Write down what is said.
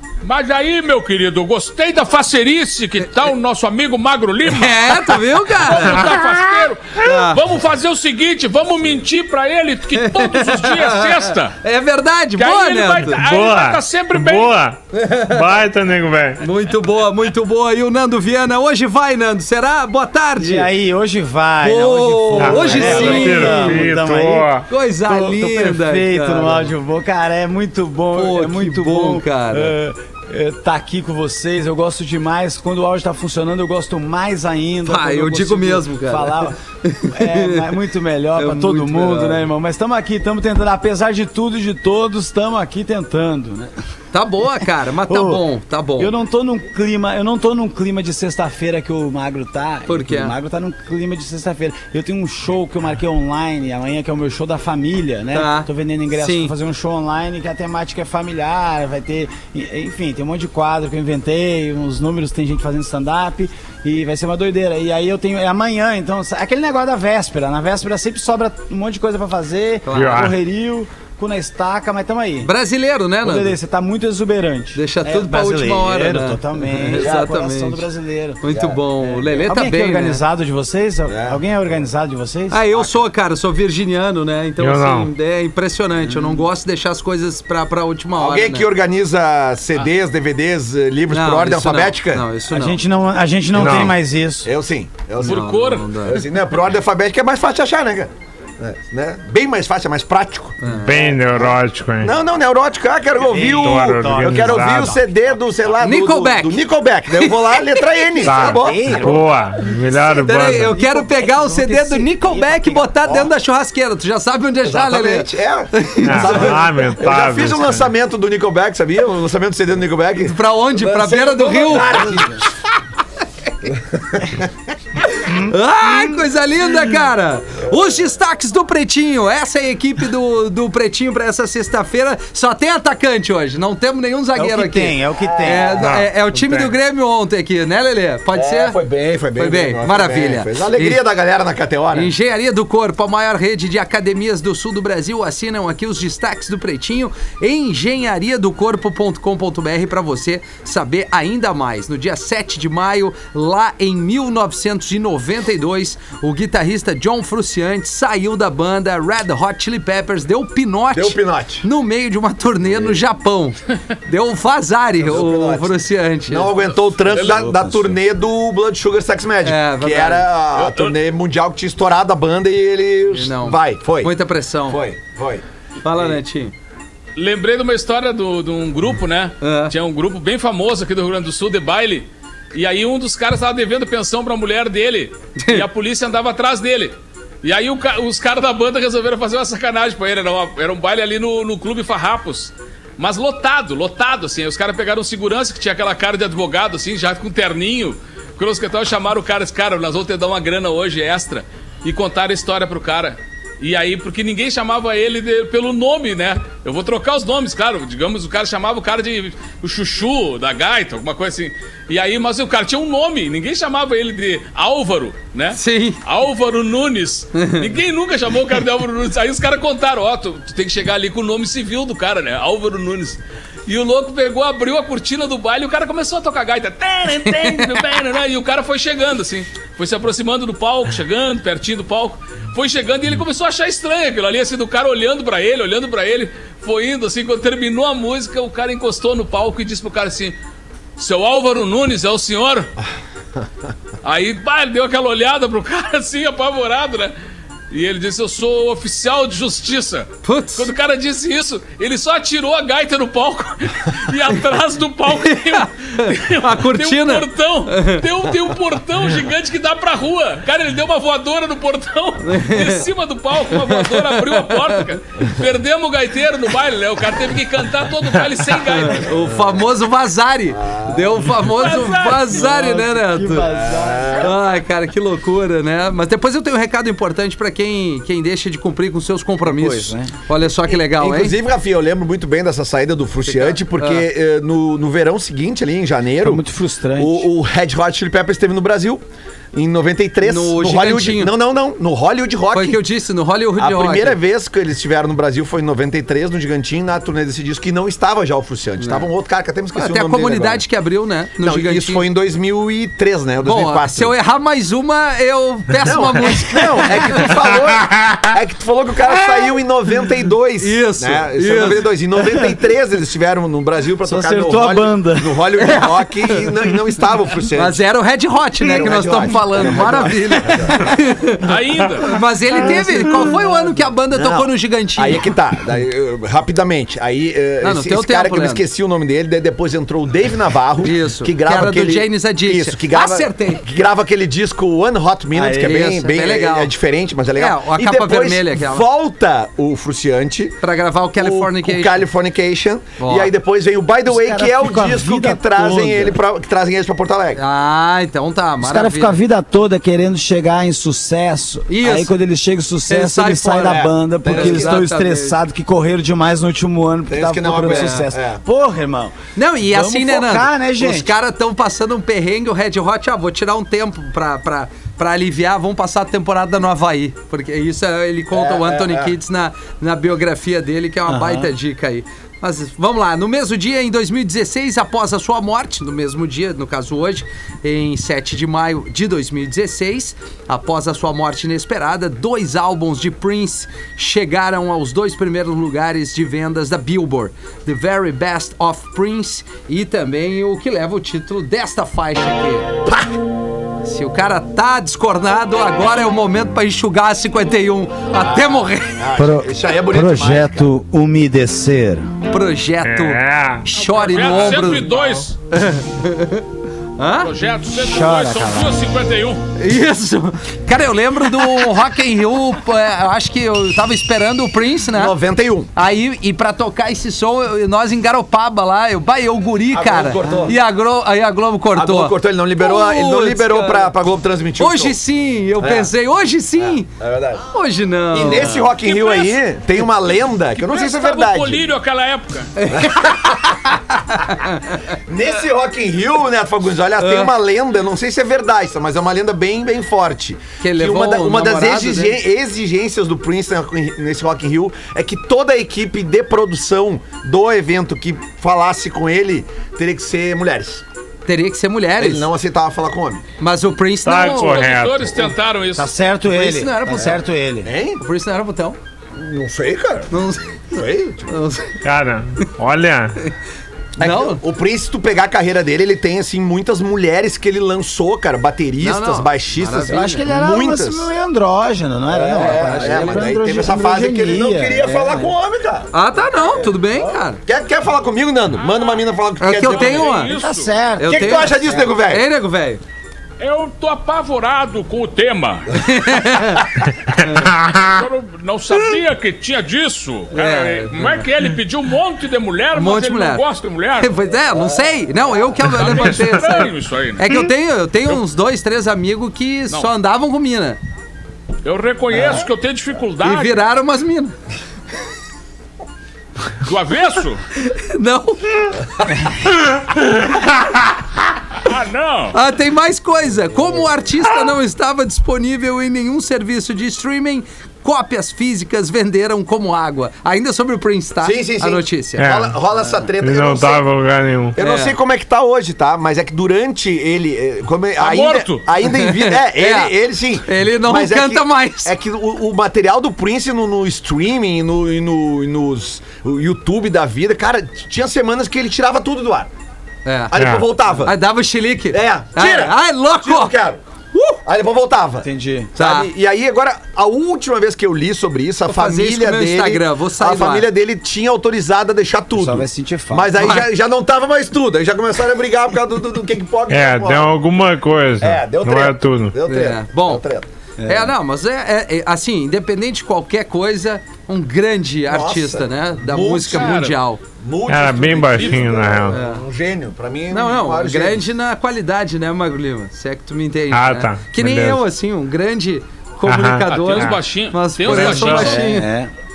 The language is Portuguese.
Mas aí, meu querido, gostei da facerice que tá o nosso amigo Magro Lima. É, tu viu, cara? Vamos dar fasqueiro. Vamos fazer o seguinte, vamos mentir pra ele que todos os dias é sexta. É verdade, Que boa, aí ele vai Neto. tá- Aí Boa. ele tá sempre bem. Boa. Baita, nego, velho. Muito boa, muito boa. E o Nando Viana, hoje vai, Nando, será? Boa tarde. E aí, hoje vai, né? Pô, Hoje foi. hoje né? sim. Tamo, tamo aí. Perfeito. Coisa Tô- tô linda, perfeito cara. no áudio bom, cara, é muito bom, Pô, é muito que bom, bom, cara. eh, eh, tá aqui com vocês, eu gosto demais. Quando o áudio tá funcionando, eu gosto mais ainda. Ah, quando eu digo consigo mesmo, cara. Falar é mas muito melhor É pra todo muito mundo, melhor. né, irmão? Mas estamos aqui, estamos tentando, apesar de tudo e de todos, estamos aqui tentando, né? Tá boa, cara, mas tá Ô, bom, tá bom. Eu não tô num clima, eu não tô num clima de sexta-feira que o Magro tá. Por quê? O Magro tá num clima de sexta-feira. Eu tenho um show que eu marquei online amanhã, que é o meu show da família, né? Tá. Tô vendendo ingressos Sim. pra fazer um show online que a temática é familiar, vai ter, e- enfim, tem um monte de quadro que eu inventei, uns números, tem gente fazendo stand-up e vai ser uma doideira. E aí eu tenho, é amanhã, então, sa- aquele negócio da véspera, na véspera sempre sobra um monte de coisa pra fazer, Claro. correrio, cu na estaca, mas tamo aí. Brasileiro, né, Ô, Dedê, Nando? você tá muito exuberante. É Deixa tudo pra brasileiro, última hora, né? Totalmente. Exatamente. É, coração do brasileiro. Muito bom. O Lelê tá Alguém aqui é bem, né? organizado de vocês? Alguém é organizado de vocês? Ah, eu sou, cara, sou virginiano, né? Então, Eu assim, é impressionante. Hum. Eu não gosto de deixar as coisas pra, pra última hora. Alguém que né? Ah. organiza CDs, DVDs, eh, livros Não, por ordem isso alfabética? Não, não isso a não. gente não, a gente não, Não. tem mais isso. Eu sim. Eu sim. Por Não, cor. não dá. Eu sim. Não, por ordem alfabética é mais fácil de achar, né, cara? É, né? Bem mais fácil, é mais prático. Ah. Bem neurótico, hein? Não, não, neurótico. Ah, quero ouvir o. Organizado. Eu quero ouvir o CD do, sei lá, do. Nickelback. Do, do Nickelback. Daí eu vou lá, letra N. Tá. Acabou. Boa. Melhor Peraí, eu banda. quero pegar o CD do Nickelback e botar dentro da churrasqueira. Tu já sabe onde achar, Lelê. Exatamente. É. Ah, Eu já lamentável. fiz um isso aí. lançamento do Nickelback, sabia? O lançamento do CD do Nickelback. Pra onde? Pra beira do rio? Ai, coisa linda, cara! Os destaques do Pretinho. Essa é a equipe do, do Pretinho pra essa sexta-feira. Só tem atacante hoje. Não temos nenhum É o zagueiro que aqui. tem, é o que tem. É, Não, é- é o não time tem. do Grêmio ontem aqui, né, Lelê? Pode ser? É, foi bem, foi bem. Foi bem, nossa, maravilha. Foi bem. A alegria E- da galera na KTO, né? Engenharia do Corpo, a maior rede de academias do sul do Brasil, assinam aqui os destaques do Pretinho em engenhariadocorpo.com.br para você saber ainda mais. No dia 7 de maio, lá em 1990, 92, o guitarrista John Frusciante saiu da banda Red Hot Chili Peppers, deu pinote. Deu pinote. No meio de uma turnê no Japão. Deu vazare o pinote. Frusciante. Não aguentou o tranco é da, da turnê do Blood Sugar Sex Magic, É, que verdade. era a turnê mundial que tinha estourado a banda e ele... Não. Vai, foi. Muita pressão. Foi, foi. Fala, Netinho. Lembrei de uma história do- de um grupo, né? É. Tinha um grupo bem famoso aqui do Rio Grande do Sul, de baile. E aí um dos caras tava devendo pensão pra mulher dele. e a polícia andava atrás dele. E aí o ca- os caras da banda resolveram fazer uma sacanagem pra ele. Era, uma- era um baile ali no, no Clube Farrapos. Mas lotado, lotado, assim. Aí os caras pegaram um segurança que tinha aquela cara de advogado, assim, já com terninho. Cruz que tal chamaram o cara, esse cara, nós vamos ter que dar uma grana hoje extra. E contaram a história pro cara. E aí, porque ninguém chamava ele de- pelo nome, né? Eu vou trocar os nomes, claro. Digamos, o cara chamava o cara de o Chuchu, da Gaita, alguma coisa assim. E aí, mas o cara tinha um nome, ninguém chamava ele de Álvaro, né? Sim. Álvaro Nunes. Ninguém nunca chamou o cara de Álvaro Nunes. Aí os caras contaram, ó, tu, tu tem que chegar ali com o nome civil do cara, né? Álvaro Nunes. E o louco pegou, abriu a cortina do baile e o cara começou a tocar gaita. né? E o cara foi chegando, assim. Foi se aproximando do palco, chegando, pertinho do palco. Foi chegando e ele começou a achar estranho aquilo ali, assim, do cara olhando pra ele, olhando pra ele. Foi indo, assim, quando terminou a música, o cara encostou no palco e disse pro cara assim: Seu Álvaro Nunes é o senhor? Aí, pá, ele deu aquela olhada pro cara assim, apavorado, né? E ele disse: Eu sou oficial de justiça. Putz. Quando o cara disse isso, ele só atirou a gaita no palco. e atrás do palco tem, um, tem um- A cortina. Tem um portão. Tem um, tem um portão gigante que dá pra rua. Cara, ele deu uma voadora no portão. em cima do palco, uma voadora abriu a porta, cara. Perdemos o gaiteiro no baile, né? O cara teve que cantar todo o baile sem gaita. O famoso Vazari. Deu o famoso Vazari. Vazari, né, Neto? vazar. Ai, cara, que loucura, né? Mas depois eu tenho um recado importante pra quem, quem deixa de cumprir com seus compromissos. Pois, Olha só que legal, hein? né? Inclusive, Rafinha, eu lembro muito bem dessa saída do Fruciante, porque Ah. eh, no, no verão seguinte, ali em janeiro. Foi muito frustrante. O, o Red Hot Chili Peppers esteve no Brasil, em 93. No Hollywood. Gigantinho. Não, não, não. No Hollywood Rock. Foi o que eu disse no Hollywood A Rock. primeira vez que eles estiveram no Brasil foi em 93, no Gigantinho, na turnê desse disco, que não estava já o Fruciante. Né. Estava um outro cara que até me esqueci Até a o nome dele comunidade que abriu, né? No agora. Não, Gigantinho. isso foi em 2003, né? Ou Bom, 2004. se eu errar mais uma, eu peço uma música. Não, é que tu falou. É que tu falou que o cara saiu em 92. Isso, Né? Isso. isso. Em 92. Em 93 eles estiveram no Brasil pra Só tocar acertou a Holly- banda. no Hollywood Rock e não, e não estava o Fruciante. Mas era o Red Hot, né? Era o Que nós Red estamos Hot. falando. Maravilha. Ainda. Mas ele teve. Qual foi o ano que a banda Não. tocou no Gigantinho? Aí é que tá, daí, eu- rapidamente. Aí eh, Não, não esse, tem o esse cara tempo, que eu me Leandro. esqueci o nome dele, daí depois entrou o Dave Navarro, Isso, que grava que era do aquele Jane's Addiction. Isso, que grava Acertei. que grava aquele disco One Hot Minute, Aí, que é bem, isso, bem, bem legal. É, diferente, mas é legal. É, a capa vermelha, aquela. Volta o Fruciante Pra gravar o O, Californication. o Californication. Ó. E aí depois vem o By the Way, caras que é o ficam a disco vida que trazem, toda. ele pra, que trazem eles pra Porto Alegre. Ah, então tá. Os caras Maravilha. ficam a vida toda querendo chegar em sucesso. Isso. Aí quando ele chega em sucesso, Ele ele sai sai, fora, da é. banda porque Tem eles isso. estão Exatamente. estressados que correram demais no último ano porque Tem isso que estavam não procurando aguenta, sucesso. é. Porra, irmão. Não, e Vamos assim, né, focar, Nando? né, gente? Os caras estão passando um perrengue, o Red Hot, ah, vou tirar um tempo pra, pra, pra aliviar, vão passar a temporada no Havaí. Porque isso é- ele conta o Anthony Kidd na, na biografia dele, que é uma baita dica aí. Mas vamos lá, no mesmo dia, em 2016, após a sua morte, no mesmo dia, no caso hoje, em 7 de maio de 2016, após a sua morte inesperada, dois álbuns de Prince chegaram aos dois primeiros lugares de vendas da Billboard: The Very Best of Prince e também o que leva o título desta faixa aqui. Pá! Se o cara tá descornado, agora é o momento pra enxugar a 51 até morrer. isso aí é bonito projeto Umedecer. Projeto É. Chore no Projeto Ombro. 102. Hã? Projeto 102 Chora, são cavalo. 251. Isso! Cara, eu lembro do Rock in Rio, pô, é, eu acho que eu tava esperando o Prince, né? 91. Aí, e pra tocar esse som, eu- nós em Garopaba lá, eu, bah, eu guri, Globo cara. cortou. E a, Gro, aí a Globo cortou. A Globo cortou, ele não liberou, ele não Putz, liberou cara. pra, pra Globo transmitir o show. Hoje sim, eu pensei, hoje sim. É verdade. Hoje não. E nesse Rock in Que Rio aí, preço? tem uma lenda, que eu não sei se é Estava o verdade. Polírio aquela época. Nesse Rock in Rio, Neto Fagundes, olha, tem uma lenda, eu não sei se é verdade, tá? mas é uma lenda bem, bem forte. Que ele uma, levou da- o uma das namorado né? exige- dele. exigências do Prince na- nesse Rock in Rio é que toda a equipe de produção do evento que falasse com ele teria que ser mulheres. Teria que ser mulheres. Ele não aceitava falar com homem. Mas o Prince Ah, Tá não. correto. Os produtores tentaram isso. Tá certo Por ele. Tipo, isso não era tá possível. certo ele. Hein? O Prince não era botão. Não sei, cara. Não sei. Não sei. tipo, Não. sei. Cara, olha. É Não? que O Prince, se tu pegar a carreira dele, ele tem, assim, muitas mulheres que ele lançou, cara. Bateristas, Não, não. baixistas. Eu acho que ele era muitas. assim, meio andrógeno, não era? um né, não, É, é, mas daí teve essa fase que ele não queria é. falar com homem, cara. Ah, tá não. Tudo bem, cara. Quer, quer falar comigo, Nando? Manda uma mina falar com É que eu tenho uma. Isso. Tá certo. Eu O que, que tenho- É tu acha disso, nego velho? Ei, nego, velho. Eu tô apavorado com o tema. Eu não- não sabia que tinha disso. Cara, É. como é que ele pediu um monte de mulher, Um mas monte de ele mulher. não gosta de mulher? Pois é, não sei. Não, eu que eu Tá meio levantei essa. estranho Ah. isso aí, né? É que eu tenho, eu tenho uns dois, três amigos que só andavam com mina. Eu reconheço que eu tenho dificuldade E viraram umas minas. do avesso. Não. Ah, não. Ah, tem mais coisa. Como o artista não estava disponível em nenhum serviço de streaming, cópias físicas venderam como água. Ainda sobre o Prince, tá? Sim, sim, sim. A notícia. É. Rola, rola essa treta. Ele eu não sei- tava em lugar nenhum. Eu não É. sei como é que tá hoje, tá? Mas é que durante ele. eh, Como ele- ainda, morto. Ainda em vida. É, Tá É. Ele, ele sim. Ele não Mas é canta que- mais. É que o, o material do Prince no, no streaming, no, e no, e nos o YouTube da vida, cara, tinha semanas que ele tirava tudo do ar. É. Aí É. depois voltava. Aí dava o chilique. Ah, É, tira! Ai, ai, louco! Tira, eu quero. Uh! Aí depois voltava. Entendi. Tá. Sabe? E aí, agora, a última vez que eu li sobre isso, a Vou fazer isso família com o meu dele. Instagram, vou sair a do ar. família dele tinha autorizado a deixar tudo. Só vai sentir falta. Mas aí Vai. já, já não tava mais tudo. Aí já começaram a brigar por causa do, do, do Cake Pop. É, deu alguma coisa. É, deu Não treta. é tudo. Deu treta. É, bom. Deu treta. É. não, mas é, é- é, assim, independente de qualquer coisa, um grande artista, né? Da Muito, música cara. mundial. Muito Era bem baixinho, na real. Um gênio, pra mim. Não, um não, maior um gênio. grande na qualidade, né, Magro Lima? Se é que tu me entende. Ah, né? tá, Que nem beleza. eu, assim, um grande comunicador. Ah, tem uns baixinhos, Mas tem por uns aí são baixinhos. baixinhos. É, é.